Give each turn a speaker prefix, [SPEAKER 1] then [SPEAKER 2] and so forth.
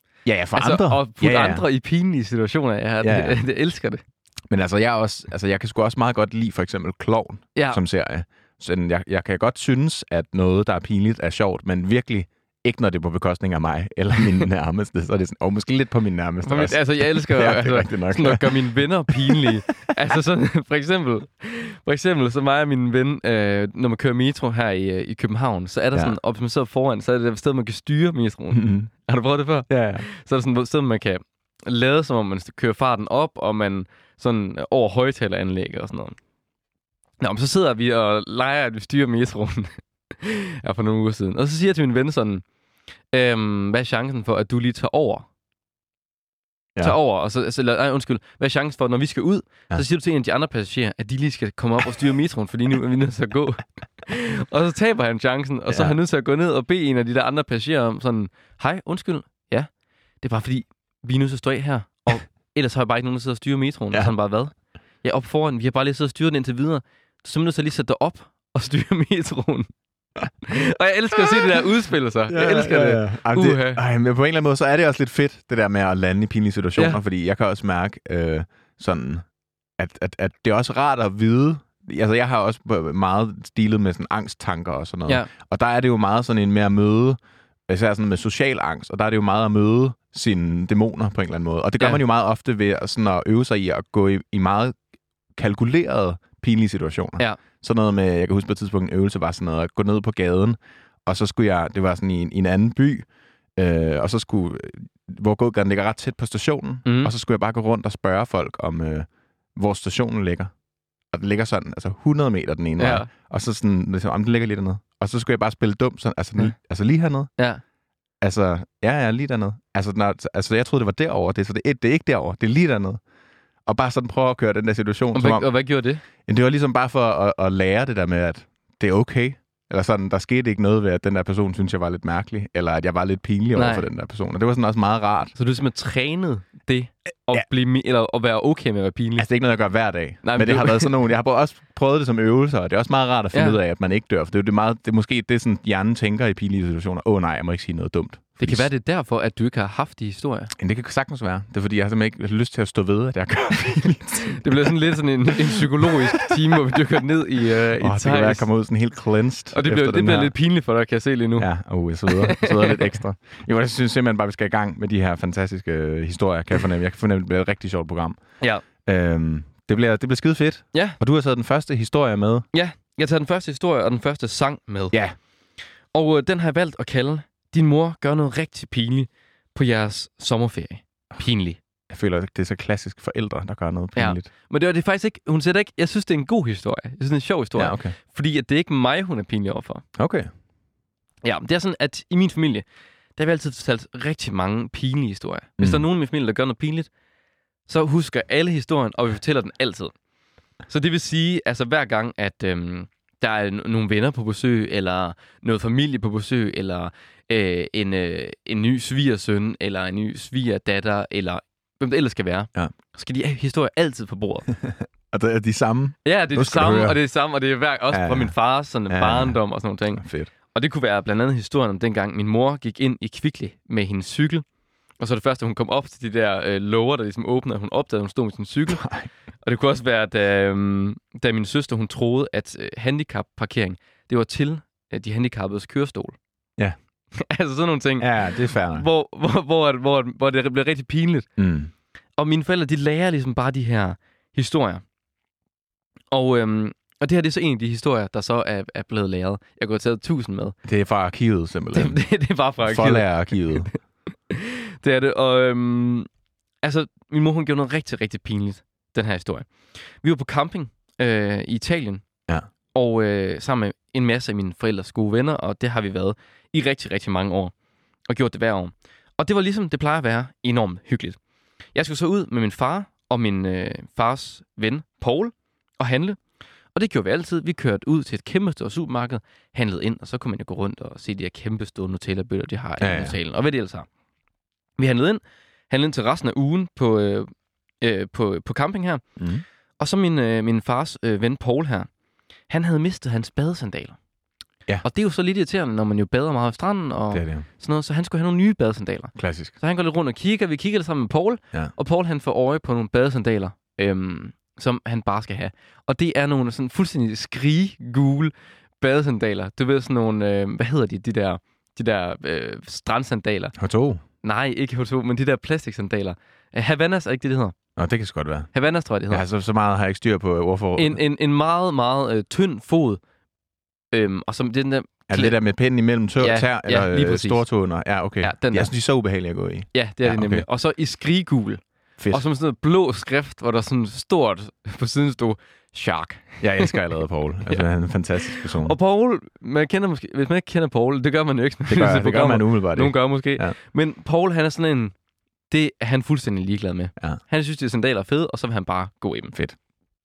[SPEAKER 1] Ja, ja, for
[SPEAKER 2] altså,
[SPEAKER 1] andre.
[SPEAKER 2] Og putte
[SPEAKER 1] ja, ja.
[SPEAKER 2] andre i pinlige situationer. Ja, det, ja,
[SPEAKER 1] Ja,
[SPEAKER 2] ja.
[SPEAKER 1] ja.
[SPEAKER 2] det elsker det.
[SPEAKER 1] Men altså, jeg, er også, altså, jeg kan sgu også meget godt lide for eksempel klovn.
[SPEAKER 2] Ja,
[SPEAKER 1] som serie. Så jeg, jeg kan godt synes, at noget, der er pinligt, er sjovt, men virkelig ikke, når det er på bekostning af mig eller min nærmeste. Så er det sådan, og måske lidt på min nærmeste
[SPEAKER 2] for min,
[SPEAKER 1] også.
[SPEAKER 2] altså jeg elsker
[SPEAKER 1] Ja, det er
[SPEAKER 2] altså,
[SPEAKER 1] rigtigt nok.
[SPEAKER 2] sådan at gøre mine venner pinlige. altså sådan, for eksempel, for eksempel, så mig og min ven, øh, når man kører metro her i, øh, i København, så er der ja.
[SPEAKER 1] Ja.
[SPEAKER 2] sådan, og hvis man sidder foran, så er det et sted, man kan styre metroen.
[SPEAKER 1] Mhm.
[SPEAKER 2] Har du prøvet det før?
[SPEAKER 1] ja, ja.
[SPEAKER 2] Så er der sådan et sted, man kan lade, som om man kører farten op, og man sådan øh, over højtaleranlægget og sådan noget. Nå, men så sidder vi og leger, at vi styrer metroen ja, for nogle uger siden. Og så siger jeg til min ven sådan, øhm, hvad er chancen for, at du lige tager over? Ja.
[SPEAKER 1] Ja.
[SPEAKER 2] Tager over, og så, så nej, undskyld, hvad er chancen for, når vi skal ud, ja.
[SPEAKER 1] Ja.
[SPEAKER 2] så siger du til en af de andre passagerer, at de lige skal komme op og styre metroen, fordi nu er vi nødt til at gå. og så taber han chancen, og så er
[SPEAKER 1] Ja.
[SPEAKER 2] han nødt til at gå ned og bede en af de der andre passagerer om sådan, hej, undskyld, ja, det er bare fordi, vi er nødt til at stå af her, og ellers har jeg bare ikke nogen, der sidder og styrer metroen. Ja.
[SPEAKER 1] Ja.
[SPEAKER 2] Og så er han bare, hvad? Ja, op foran, vi har bare lige siddet og styret den indtil videre. Du er simpelthen nødt til at lige sætte dig op og styre metroen. og jeg elsker at se det der udspille sig. Jeg elsker det.
[SPEAKER 1] Ej, men
[SPEAKER 2] Uha.
[SPEAKER 1] det ej, men på en eller anden måde, så er det også lidt fedt, det der med at lande i pinlige situationer,
[SPEAKER 2] Ja.
[SPEAKER 1] ja. fordi jeg kan også mærke øh, sådan, at, at, at det er også rart at vide, altså jeg har også meget stilet med sådan angsttanker og sådan noget,
[SPEAKER 2] Ja.
[SPEAKER 1] og der er det jo meget sådan en mere møde, især sådan med social angst, og der er det jo meget at møde sine dæmoner på en eller anden måde. Og det gør
[SPEAKER 2] Ja.
[SPEAKER 1] ja. man jo meget ofte ved at, sådan at øve sig i at gå i, i meget kalkulerede, pinlige situationer.
[SPEAKER 2] Ja.
[SPEAKER 1] Sådan noget med, jeg kan huske på et tidspunkt, en øvelse var sådan noget, at gå ned på gaden, og så skulle jeg, det var sådan i en, i en anden by, øh, og så skulle, hvor gågaden ligger ret tæt på stationen,
[SPEAKER 2] Mhm.
[SPEAKER 1] mm. og så skulle jeg bare gå rundt og spørge folk om, øh, hvor stationen ligger. Og den ligger sådan, altså 100 meter den ene ja.
[SPEAKER 2] Ja.
[SPEAKER 1] vej, og så sådan, ligesom, om den ligger lige dernede. Og så skulle jeg bare spille dum, sådan, altså,
[SPEAKER 2] Ja.
[SPEAKER 1] ja. altså lige hernede.
[SPEAKER 2] Ja.
[SPEAKER 1] Altså, ja, ja, lige dernede. Altså, når, altså jeg troede, det var derovre. Det, er så det, er- det er ikke derovre, det er lige dernede. Og bare sådan prøve at køre den der situation.
[SPEAKER 2] Og
[SPEAKER 1] Som
[SPEAKER 2] hvad,
[SPEAKER 1] om,
[SPEAKER 2] og hvad gjorde det?
[SPEAKER 1] Jamen, det var ligesom bare for at, at lære det der med, at det er okay. Eller sådan, der skete ikke noget ved, at den der person synes jeg var lidt mærkelig. Eller at jeg var lidt pinlig over
[SPEAKER 2] Nej.
[SPEAKER 1] for den der person. Og det var sådan også meget rart.
[SPEAKER 2] Så du har simpelthen trænet det, at,
[SPEAKER 1] Ja.
[SPEAKER 2] ja. blive, mi- eller at være okay med at være pinlig?
[SPEAKER 1] Altså, det er ikke noget, jeg gør hver dag.
[SPEAKER 2] Nej,
[SPEAKER 1] Nej,
[SPEAKER 2] men
[SPEAKER 1] men, men det
[SPEAKER 2] du-
[SPEAKER 1] har været sådan nogle... Jeg har både også prøvet det som øvelser, og det er også meget rart at finde
[SPEAKER 2] Ja.
[SPEAKER 1] ja. ud af, at man ikke dør. For det er jo det meget, det er måske det, sådan, hjernen tænker i pinlige situationer. Åh oh, nej, jeg må ikke sige noget dumt.
[SPEAKER 2] det kan være, det er derfor, at du ikke har haft de historier.
[SPEAKER 1] Men det kan sagtens være. Det er fordi, jeg har simpelthen ikke lyst til at stå ved, at jeg gør
[SPEAKER 2] Det bliver sådan lidt sådan en, en psykologisk time, hvor vi dykker ned i, uh, i
[SPEAKER 1] Åh,
[SPEAKER 2] oh,
[SPEAKER 1] det kan være, at jeg kommer ud sådan helt cleansed.
[SPEAKER 2] Og det bliver,
[SPEAKER 1] efter
[SPEAKER 2] det
[SPEAKER 1] den
[SPEAKER 2] bliver
[SPEAKER 1] her.
[SPEAKER 2] lidt pinligt for dig, kan jeg se lige nu.
[SPEAKER 1] Ja, uh, jeg sidder, jeg sidder lidt ekstra. Jo, jeg synes simpelthen bare, vi skal i gang med de her fantastiske øh, historier, kan jeg fornemme. Jeg kan fornemme, det bliver et rigtig sjovt program.
[SPEAKER 2] ja.
[SPEAKER 1] Øhm, det, bliver, det bliver skide fedt.
[SPEAKER 2] Ja.
[SPEAKER 1] Og du har taget den første historie med.
[SPEAKER 2] Jeg tager den første historie og den første sang med.
[SPEAKER 1] Ja.
[SPEAKER 2] Og øh, den har jeg valgt at kalde Din mor gør noget rigtig pinligt på jeres sommerferie. Pinlig.
[SPEAKER 1] Jeg føler, det er så klassisk forældre, der gør noget pinligt.
[SPEAKER 2] Men det var det faktisk ikke. Hun sætter ikke... Jeg synes, det er en god historie. Jeg synes, det er en sjov historie.
[SPEAKER 1] ja okay.
[SPEAKER 2] Fordi at det er ikke mig, hun er pinlig overfor.
[SPEAKER 1] Okay.
[SPEAKER 2] Ja, det er sådan, at i min familie, der har vi altid fortalt rigtig mange pinlige historier. Hvis
[SPEAKER 1] Mm.
[SPEAKER 2] der er nogen i min familie, der gør noget pinligt, så husker alle historien, og vi fortæller den altid. Så det vil sige, altså hver gang, at øhm, der er n- nogle venner på besøg, eller noget familie på besøg, eller øh, en, øh, en ny svigersøn, eller en ny svigerdatter, eller hvem det ellers skal være,
[SPEAKER 1] Ja.
[SPEAKER 2] så skal de have historier altid på bordet.
[SPEAKER 1] Og det er de samme.
[SPEAKER 2] Ja, det er
[SPEAKER 1] Nu
[SPEAKER 2] det
[SPEAKER 1] skal du
[SPEAKER 2] samme,
[SPEAKER 1] høre.
[SPEAKER 2] og det er det samme, og det er hver, også
[SPEAKER 1] Ja,
[SPEAKER 2] fra
[SPEAKER 1] ja.
[SPEAKER 2] min fars sådan
[SPEAKER 1] Ja, ja.
[SPEAKER 2] barndom og sådan nogle ting.
[SPEAKER 1] Fedt.
[SPEAKER 2] Og det kunne være blandt andet historien om dengang min mor gik ind i Kvickly med hendes cykel. Og så det første, hun kom op til de der øh, låger, der ligesom åbnede, og hun opdagede, at hun stod med sin cykel.
[SPEAKER 1] Nej.
[SPEAKER 2] Og det kunne også være, da, øh, da min søster hun troede, at øh, handicapparkering, det var til øh, de handicappedes kørestol.
[SPEAKER 1] Ja.
[SPEAKER 2] altså sådan nogle ting, ja.
[SPEAKER 1] Ja, det er fair. nok.
[SPEAKER 2] hvor, hvor, hvor, hvor, hvor det bliver rigtig pinligt.
[SPEAKER 1] Mm.
[SPEAKER 2] Og mine forældre, de lærer ligesom bare de her historier. Og, øhm, og det her, det er så en af de historier, der så er, er blevet læret. Jeg kunne have taget tusind med.
[SPEAKER 1] Det er fra arkivet,
[SPEAKER 2] Det,
[SPEAKER 1] simpelthen.
[SPEAKER 2] det, det er bare fra arkivet.
[SPEAKER 1] Forlærerarkivet.
[SPEAKER 2] Det er det. Og øhm, altså, min mor, hun gjorde noget rigtig, rigtig pinligt, den her historie. Vi var på camping øh, i Italien.
[SPEAKER 1] Ja.
[SPEAKER 2] Og øh, sammen med en masse af mine forældres gode venner, og det har vi været i rigtig, rigtig mange år. Og gjort det hver år. Og det var ligesom, det plejer at være enormt hyggeligt. Jeg skulle så ud med min far og min øh, fars ven, Paul, og handle. Og det gjorde vi altid. Vi kørte ud til et kæmpe stort supermarked, handlede ind, og så kunne man jo gå rundt og se de her kæmpe store Nutella-bøtter, de har i
[SPEAKER 1] Ja,
[SPEAKER 2] ja,
[SPEAKER 1] ja.
[SPEAKER 2] ja. Nutella, og hvad det ellers har. Vi handlede ind, handlede ind til resten af ugen på, øh, øh, på, på camping her.
[SPEAKER 1] Mm.
[SPEAKER 2] Og så min, øh, min fars øh, ven Paul her, han havde mistet hans badesandaler.
[SPEAKER 1] Ja.
[SPEAKER 2] Og det er jo så lidt irriterende, når man jo bader meget på stranden og
[SPEAKER 1] Det
[SPEAKER 2] sådan
[SPEAKER 1] er det.
[SPEAKER 2] noget, så han skulle have nogle nye badesandaler.
[SPEAKER 1] Klassisk.
[SPEAKER 2] Så han går lidt rundt og kigger. Vi kigger lidt sammen med Paul.
[SPEAKER 1] Ja.
[SPEAKER 2] Og Paul han får øje på nogle badesandaler, øhm, som han bare skal have. Og det er nogle sådan fuldstændig skriggule badesandaler. Du ved sådan nogle, øh, hvad hedder de, de der, de der øh, strandsandaler.
[SPEAKER 1] H2.
[SPEAKER 2] Nej, ikke H2, men de der plastiksandaler. Øh, Havanas er ikke det, det hedder.
[SPEAKER 1] Nå, det kan så godt være.
[SPEAKER 2] Havanas tror jeg, det hedder.
[SPEAKER 1] Ja, så, så meget har jeg ikke styr på øh, ordforrådet.
[SPEAKER 2] En, en, en meget, meget øh, tynd fod. Øhm, og som det er den der,
[SPEAKER 1] Er det det der med pinden imellem tør,
[SPEAKER 2] Ja,
[SPEAKER 1] ja, tær,
[SPEAKER 2] ja,
[SPEAKER 1] eller
[SPEAKER 2] lige
[SPEAKER 1] øh,
[SPEAKER 2] præcis.
[SPEAKER 1] stortåner? Ja, okay.
[SPEAKER 2] Ja,
[SPEAKER 1] Ja,
[SPEAKER 2] den
[SPEAKER 1] den
[SPEAKER 2] der.
[SPEAKER 1] jeg synes, de er så ubehagelige at gå i.
[SPEAKER 2] ja, det er
[SPEAKER 1] Ja,
[SPEAKER 2] det
[SPEAKER 1] okay.
[SPEAKER 2] nemlig. Og så i skriggul.
[SPEAKER 1] Fedt.
[SPEAKER 2] Og så med sådan noget blå skrift, hvor der sådan stort på siden stod, shark.
[SPEAKER 1] Jeg elsker allerede Paul. Altså, han er en fantastisk person.
[SPEAKER 2] Og Paul, man kender måske, hvis man ikke kender Paul, det gør man jo ikke. når
[SPEAKER 1] det,
[SPEAKER 2] lytter
[SPEAKER 1] gør,
[SPEAKER 2] til
[SPEAKER 1] det gør
[SPEAKER 2] programmer.
[SPEAKER 1] man umiddelbart
[SPEAKER 2] Nogen
[SPEAKER 1] ikke.
[SPEAKER 2] gør måske. Ja.
[SPEAKER 1] Ja.
[SPEAKER 2] Men Paul, han er sådan en, det er han fuldstændig ligeglad med.
[SPEAKER 1] Ja.
[SPEAKER 2] Han synes, de sandaler er fede, og så vil han bare gå i dem.
[SPEAKER 1] Fedt.